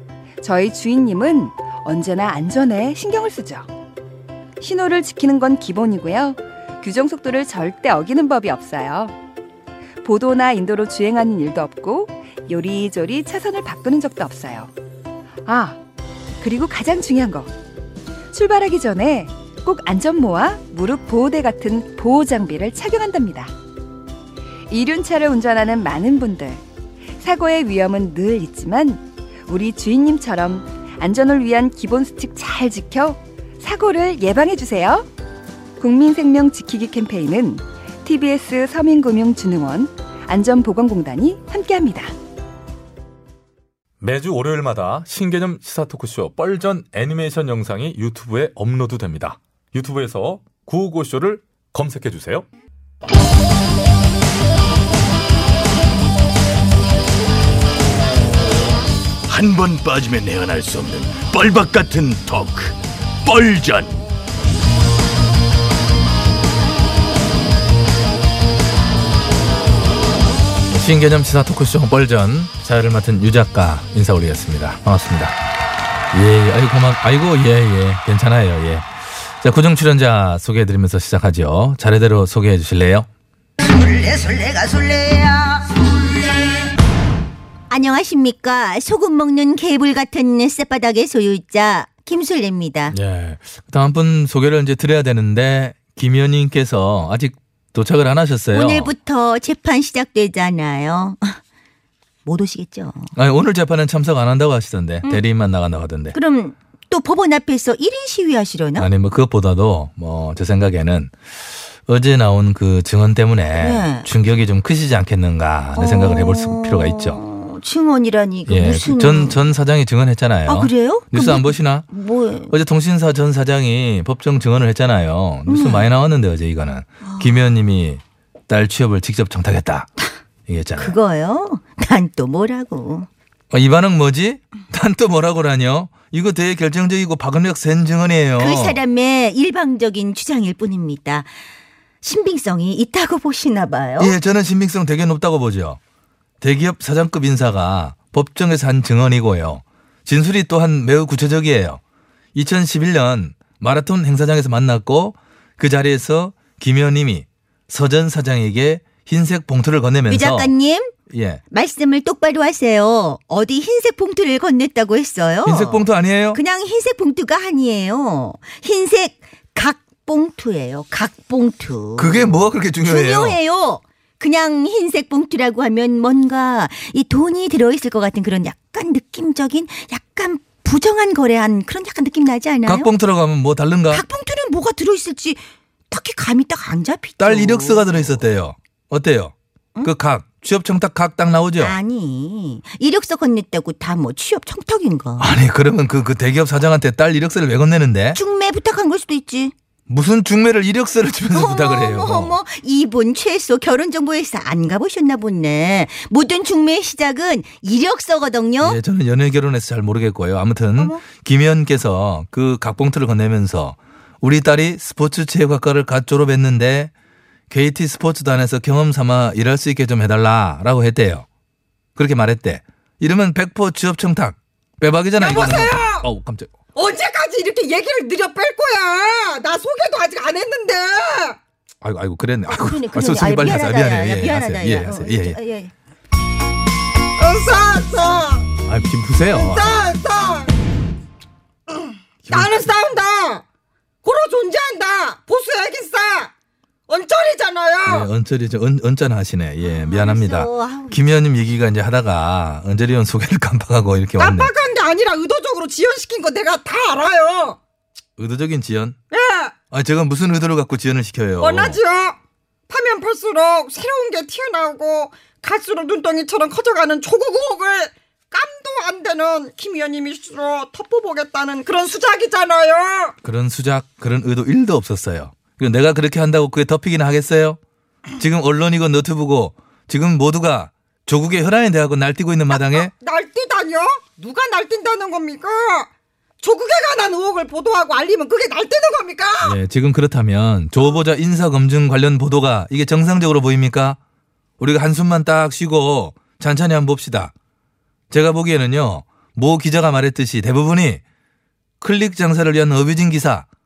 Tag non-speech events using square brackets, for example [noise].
저희 주인님은 언제나 안전에 신경을 쓰죠. 신호를 지키는 건 기본이고요. 규정 속도를 절대 어기는 법이 없어요. 보도나 인도로 주행하는 일도 없고 요리조리 차선을 바꾸는 적도 없어요. 아, 그리고 가장 중요한 거. 출발하기 전에 꼭 안전모와 무릎 보호대 같은 보호 장비를 착용한답니다. 이륜차를 운전하는 많은 분들, 사고의 위험은 늘 있지만 우리 주인님처럼 안전을 위한 기본 수칙 잘 지켜 사고를 예방해 주세요. 국민 생명 지키기 캠페인은 TBS 서민금융진흥원 안전보건공단이 함께합니다. 매주 월요일마다 신개념 시사 토크쇼 뻘전 애니메이션 영상이 유튜브에 업로드 됩니다. 유튜브에서 구호고쇼를 검색해 주세요. 한 번 빠지면 헤어날 수 없는 뻘박 같은 토크 뻘전 신개념 시사 토크쇼 뻘전 자유를 맡은 유 작가 인사 올리겠습니다. 반갑습니다. 예, 아이고 고마, 아이고 예, 예, 괜찮아요, 예. 자, 고정 출연자 소개해드리면서 시작하죠. 차례대로 소개해 주실래요? 술래 술래가 술래야 안녕하십니까. 소금 먹는 개불 같은 쌔바닥의 소유자 김술래입니다. 예. 다음 분 소개를 이제 드려야 되는데 김현님께서 아직 도착을 안 하셨어요. 오늘부터 재판 시작되잖아요. 못 오시겠죠? 아니, 오늘 재판은 참석 안 한다고 하시던데 음. 대리인만 나간다고 하던데. 그럼 또 법원 앞에서 1인 시위하시려나? 아니 뭐 그것보다도 뭐 제 생각에는 어제 나온 그 증언 때문에 네. 충격이 좀 크시지 않겠는가 하는 아, 네, 생각을 해볼 수- 필요가 있죠. 어, 증언이라니 이거 예, 무슨 전전 사장이 증언했잖아요. 아, 그래요? 뉴스 그럼 안 보시나? 뭐 어제 통신사 전 사장이 법정 증언을 했잖아요. 뉴스 음. 많이 나왔는데 어제 이거는 아. 김 의원님이 딸 취업을 직접 [laughs] 청탁했다 얘기했잖아요. 그거요? 난 또 뭐라고? 어, 이 반응 뭐지? [laughs] 난 또 뭐라고라뇨? 이거 되게 결정적이고 파급력 센 증언이에요. 그 사람의 일방적인 주장일 뿐입니다. 신빙성이 있다고 보시나 봐요. 예, 저는 신빙성 되게 높다고 보죠. 대기업 사장급 인사가 법정에서 한 증언이고요. 진술이 또한 매우 구체적이에요. 2011년 마라톤 행사장에서 만났고 그 자리에서 김 의원님이 서전 사장에게 흰색 그 봉투를 건네면서 유 작가님 예 말씀을 똑바로 하세요. 어디 흰색 봉투를 건넸다고 했어요? 흰색 봉투 아니에요? 그냥 흰색 봉투가 아니에요. 흰색 각봉투예요. 각봉투. 그게 뭐가 그렇게 중요해요? 중요해요. 그냥 흰색 봉투라고 하면 뭔가 이 돈이 들어있을 것 같은 그런 약간 느낌적인 약간 부정한 거래한 그런 약간 느낌 나지 않아요? 각봉 들어가면 뭐 다른가? 투는 뭐가 들어있을지 딱히 감이 딱 안 잡히죠. 딸 이력서가 들어있었대요. 어때요? 그 각 취업 청탁 각 딱 나오죠? 아니 이력서 건넸다고 다 뭐 [laughs] 취업 청탁인가? 아니 그러면 그 그 대기업 사장한테 딸 이력서를 왜 건네는데? 중매 부탁한 걸 수도 있지. 무슨 중매를 이력서를 주면서 부탁을 해요. 어머, 어머, 이분 최소 결혼정보회사 안 가보셨나 보네. 모든 중매의 시작은 어? 이력서거든요. 예, 저는 연애 결혼해서 잘 모르겠고요. 아무튼 김희연께서 그 각봉투를 건네면서 우리 딸이 스포츠 체육학과를 갓 졸업했는데 KT 스포츠단에서 경험 삼아 일할 수 있게 좀 해달라라고 했대요. 그렇게 말했대. 이러면 100% 취업 청탁 빼박이잖아. 여보세요. 어우 깜짝. 언제까지 이렇게 얘기를 느려 뺄 거야 나 소개도 아직 안 했는데 아이고 아이고 그랬네. 아이고 그러네, 아, 그러네. 소송이 아이, 빨리 하세요. 미안하다, 야, 미안해요. 야, 예, 미안하다, 하세요. 예, 야. 하세요. 어, 예, 예. 저, 예. 싸싸싸싸 아 지금 부세요. 나는 싸운다 고로 존재한다 보수야겠어 네, 언저리잖아요 언저리 저 언, 언짢아하시네. 예, 미안합니다. 알았어. 아우. 김 의원님 얘기가 이제 하다가 언저리 의원 소개를 [laughs] 깜빡하고 이렇게 왔네. 깜빡한 게 아니라 의도적으로 지연시킨 거 내가 다 알아요 의도적인 지연? 예 아, 제가 무슨 의도를 갖고 지연을 시켜요? 원하지요 파면 팔수록 새로운 게 튀어나오고 갈수록 눈덩이처럼 커져가는 조국 의혹을 깜도 안 되는 김 의원님이 스스로 덮어보겠다는 그런 수작이잖아요 그런 수작, 그런 의도 일도 없었어요. 그리고 내가 그렇게 한다고 그게 덮이긴 하겠어요? 지금 언론이고 너튜브고 지금 모두가 조국의 혈안이 돼하고 날뛰고 있는 마당에 날뛰다뇨? 누가 날뛴다는 겁니까? 조국에 관한 의혹을 보도하고 알리면 그게 날뛰는 겁니까? 예, 지금 그렇다면 조 후보자 인사 검증 관련 보도가 이게 정상적으로 보입니까? 우리가 한숨만 딱 쉬고 잔잔히 한번 봅시다. 제가 보기에는요, 모 기자가 말했듯이 대부분이 클릭 장사를 위한 어뷰징 기사,